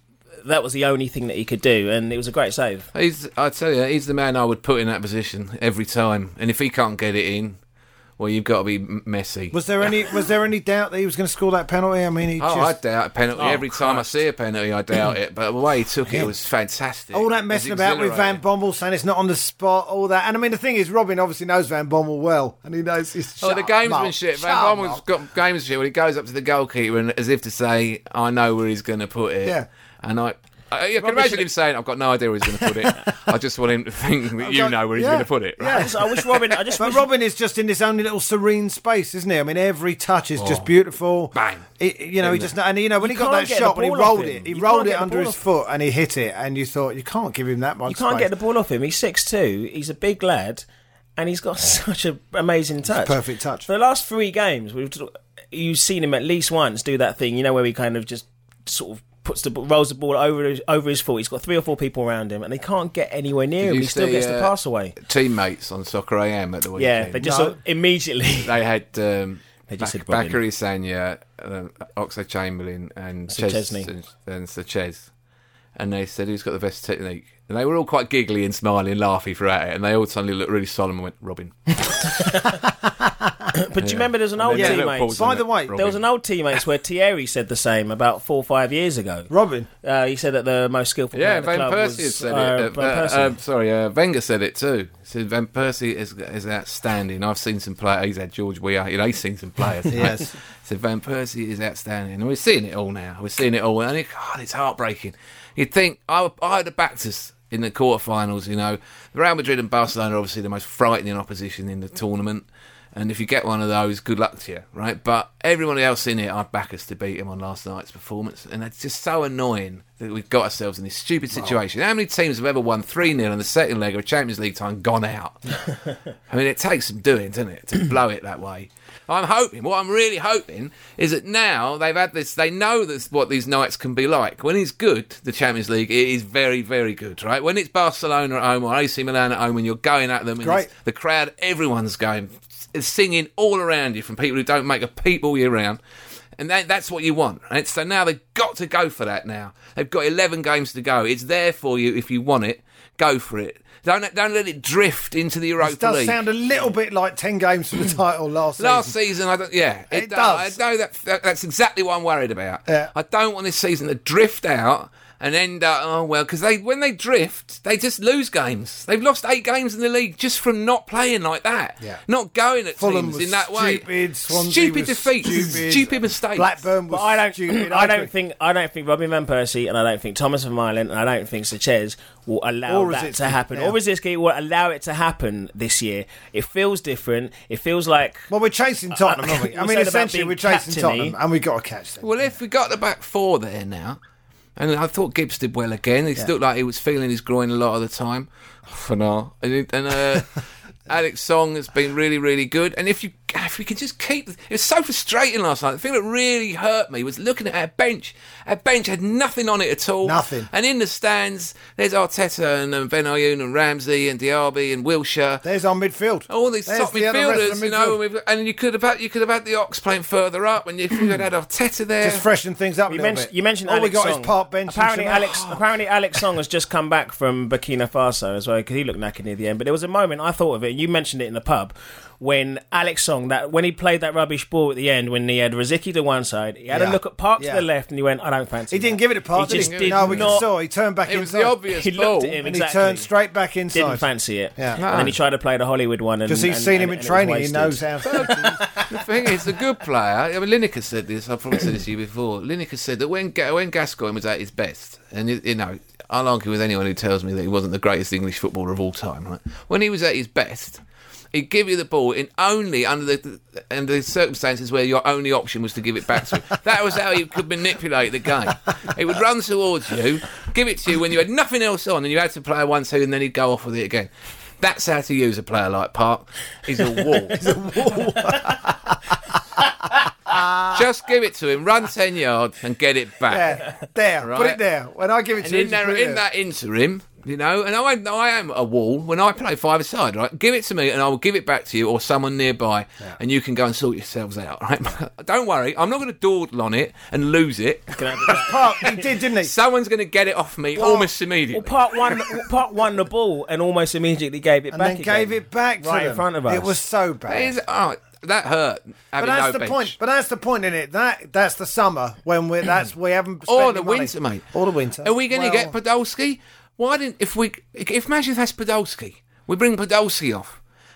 That was the only thing that he could do, and it was a great save. He's, I tell you, he's the man I would put in that position every time. And if he can't get it in, well, you've got to be m- messy. was there any? Was there any doubt that he was going to score that penalty? I mean, he Oh, just Mm. I doubt a penalty. Every time I see a penalty, I doubt it. But the way he took it was fantastic. all It that was messing about with Van exhilarating. Bommel saying it's not on the spot, all that. And I mean, the thing is, Robin obviously knows Van Bommel well, and he knows. He's, Oh, the Shut up, Mark. gamesmanship. Shut Van up, Bommel's Mark. got gamesmanship when he goes up to the goalkeeper and as if to say, "I know where he's going to put it." Yeah. And I, I, I can imagine him saying, "I've got no idea where he's going to put it. I just want him to think that you got- know where he's yeah, going to put it." Right? yeah. I just- I wish Robin. I just But wish- Robin is just in this only little serene space, isn't he? I mean, every touch is Oh, just beautiful. Bang. It- you know, he just and you know when he You got that can't get the shot when he ball off rolled him. it, he You rolled can't it get the under ball his off. foot and he hit it, and you thought you can't give him that much. You can't space. get the ball off him. He's six two. He's a big lad, and he's got such an amazing touch. perfect touch. For the last three games, we've you've seen him at least once do that thing. You know where he kind of just sort of puts the b- rolls the ball over his, over his foot. He's got three or four people around him, and they can't get anywhere near him. you He still see, gets uh, the pass away. Teammates on Soccer AM at the weekend. Yeah, they just No. sort of immediately. they had um, They just Bak- said Robin. Bakary Sanya, um, Oxley Chamberlain, and Sir Ches- Chesney. and, and Sir Ches. And they said, "Who's got the best technique?" And they were all quite giggly and smiling, laughy throughout it. And they all suddenly looked really solemn and went, "Robin." But do you remember there's an old And then a Yeah. little teammate. pause By and the went, way, "Robin." There was an old teammates where Thierry said the same about four or five years ago. Robin. Uh, he said that the most skillful player Yeah, at the Van club Persie had was said uh, it. Uh, Van uh, Persie. uh, sorry, uh, Wenger said it too. He said Van Persie is, is outstanding. I've seen some players. He's had George Weah. You know, he's seen some players. right? Yes. said Van Persie is outstanding, and we're seeing it all now. We're seeing it all, and it, God, it's heartbreaking. You'd think I, would- I would have backed us in the quarterfinals. You know, Real Madrid and Barcelona are obviously the most frightening opposition in the tournament. And if you get one of those, good luck to you, right? But everyone else in it, I'd back us to beat him on last night's performance. And it's just so annoying that we've got ourselves in this stupid situation. How many teams have ever won 3 0 in the second leg of a Champions League time, gone out? I mean, it takes some doing, doesn't it, to blow it that way? I'm hoping, what I'm really hoping is that now they've had this, they know that's what these nights can be like. When it's good, the Champions League, it is very, very good, right? When it's Barcelona at home or AC Milan at home and you're going at them and Great. it's the crowd, everyone's going, is singing all around you from people who don't make a peep all year round. And that, that's what you want, right? So now they've got to go for that now. They've got 11 games to go. It's there for you if you want it. Go for it. Don't, don't let it drift into the Europa It does League. sound a little bit like ten games for the Mm. title last Last season. season, I don't, yeah, It does. I know that, that- that's exactly what I'm worried about. Yeah. I don't want this season to drift out and end up. Oh well, because they when they drift, they just lose games. They've lost eight games in the league just from not playing like that. Yeah. not going at Fulham teams was in that way. stupid, Swansea stupid was defeats, stupid, stupid, mistakes. Blackburn was But I don't. stupid. I don't agree. think. I don't think Robin van Persie and I don't think Thomas van Meulen and I don't think Sanchez will allow Or that Rosicky, to happen. yeah. Or Rosicky will allow it to happen this year. It feels different. It feels like Well, we're chasing Tottenham, aren't we? You I said mean, about essentially, being we're chasing captainy. Tottenham, and we got to catch them. Well, if we got the back four there now, and I thought Gibbs did well again. He looked like he was feeling his groin a lot of the time. For now, and, it- and uh, Alex Song has been really, really good. And if you if we could just keep, it was so frustrating last night. The thing that really hurt me was looking at our bench. Our bench had nothing on it at all. Nothing. And in the stands, there's Arteta and um, Ben Ayoun and Ramsey and Diaby and Wilshire. There's our midfield. All these There's top the other rest of midfielders, the you know, midfield. and, we've, and you could have had you could have had the Ox playing further up, and you could have had Arteta there. Just freshen things up a You little mentioned, bit. you mentioned All Alex we got Song. is part bench. and Apparently, Shabbat. Alex. apparently, Alex Song has just come back from Burkina Faso as well because he looked knackered near the end. But there was a moment I thought of it. You mentioned it in the pub when Alex Song that when he played that rubbish ball at the end when he had Riziki to one side, he had Yeah. a look at Park Yeah. to the left, and he went, "I don't fancy." He didn't that." give it to Park. He did just he? did no, we not. can saw. Oh, He turned back It was inside. the obvious He ball. looked at him and exactly. he turned straight back inside. Didn't fancy it. Yeah. And then he tried to play the Hollywood one, and because he's and- seen and- him in and it was training. He wasted. knows how. The thing is, the good player. I mean, Lineker said this. I've probably said this to you before. Lineker said that when Ga- when Gascoigne was at his best, and you, you know, I'll argue with anyone who tells me that he wasn't the greatest English footballer of all time. Right? When he was at his best, he'd give you the ball in only under the under the circumstances where your only option was to give it back to him. That was how he could manipulate the game. He would run towards you, give it to you when you had nothing else on, and you had to play a one-two, and then he'd go off with it again. That's how to use a player like Park. He's a wall. Just give it to him, run 10 yards and get it back. There, there. Put Right. it there. When I give it And to you, in, just put there, it in that interim, you know, and I, I am a wall. When I play five aside, right, give it to me and I will give it back to you or someone nearby and you can go and sort yourselves out, right? Don't worry, I'm not going to dawdle on it and lose it. Can I have the- Park. He did, didn't he? Someone's going to get it off me almost Well, immediately. part one, part one, the ball, and almost immediately gave it And back. then gave again. it back to right them. in front of us. It was so That bad. is- oh, that hurt. But Having that's no the bench. point. But that's the point in it. That that's the summer when we are that's we haven't spent or any the money. winter, mate. Or the winter. Are we going to Well, get Podolski? Why didn't if we if imagine if that's Podolski, we bring Podolski off.